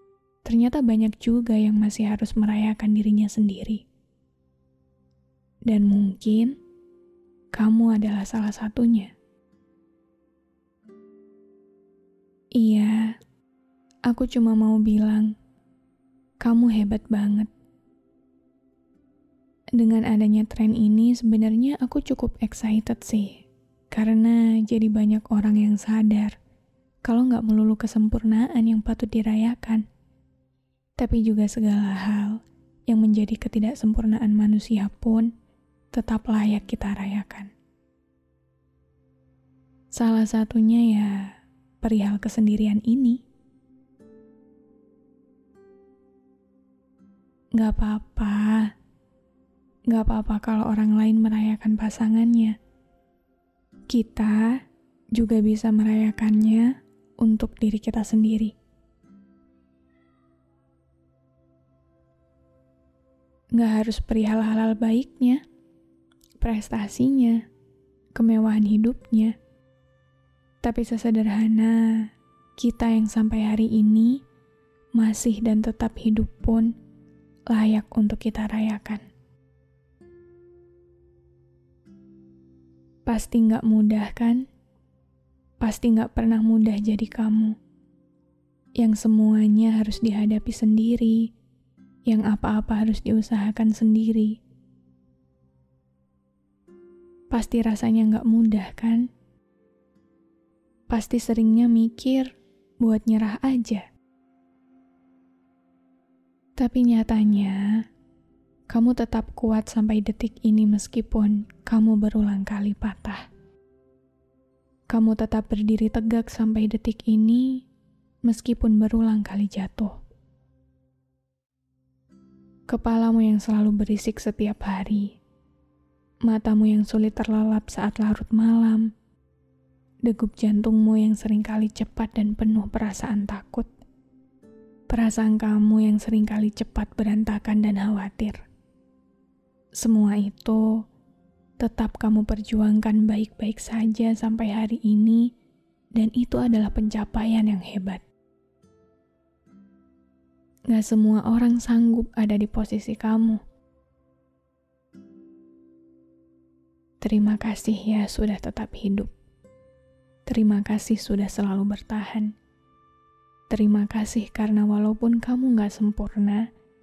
ternyata banyak juga yang masih harus merayakan dirinya sendiri. Dan mungkin kamu adalah salah satunya. Iya, aku cuma mau bilang kamu hebat banget. Dengan adanya tren ini sebenarnya aku cukup excited sih. Karena jadi banyak orang yang sadar kalau nggak melulu kesempurnaan yang patut dirayakan. Tapi juga segala hal yang menjadi ketidaksempurnaan manusia pun tetap layak kita rayakan. Salah satunya ya perihal kesendirian ini. Gak apa-apa. Gak apa-apa kalau orang lain merayakan pasangannya. Kita juga bisa merayakannya untuk diri kita sendiri. Gak harus perihal halal baiknya, prestasinya, kemewahan hidupnya. Tapi sesederhana kita yang sampai hari ini masih dan tetap hidup pun layak untuk kita rayakan. Pasti nggak mudah kan? Pasti nggak pernah mudah jadi kamu. Yang semuanya harus dihadapi sendiri, yang apa-apa harus diusahakan sendiri. Pasti rasanya nggak mudah kan? Pasti seringnya mikir buat nyerah aja. Tapi nyatanya, kamu tetap kuat sampai detik ini meskipun kamu berulang kali patah. Kamu tetap berdiri tegak sampai detik ini meskipun berulang kali jatuh. Kepalamu yang selalu berisik setiap hari, matamu yang sulit terlelap saat larut malam, degup jantungmu yang sering kali cepat dan penuh perasaan takut perasaan kamu yang sering kali cepat berantakan dan khawatir. Semua itu tetap kamu perjuangkan baik-baik saja sampai hari ini, dan itu adalah pencapaian yang hebat. Gak semua orang sanggup ada di posisi kamu. Terima kasih ya sudah tetap hidup. Terima kasih sudah selalu bertahan. Terima kasih karena walaupun kamu gak sempurna,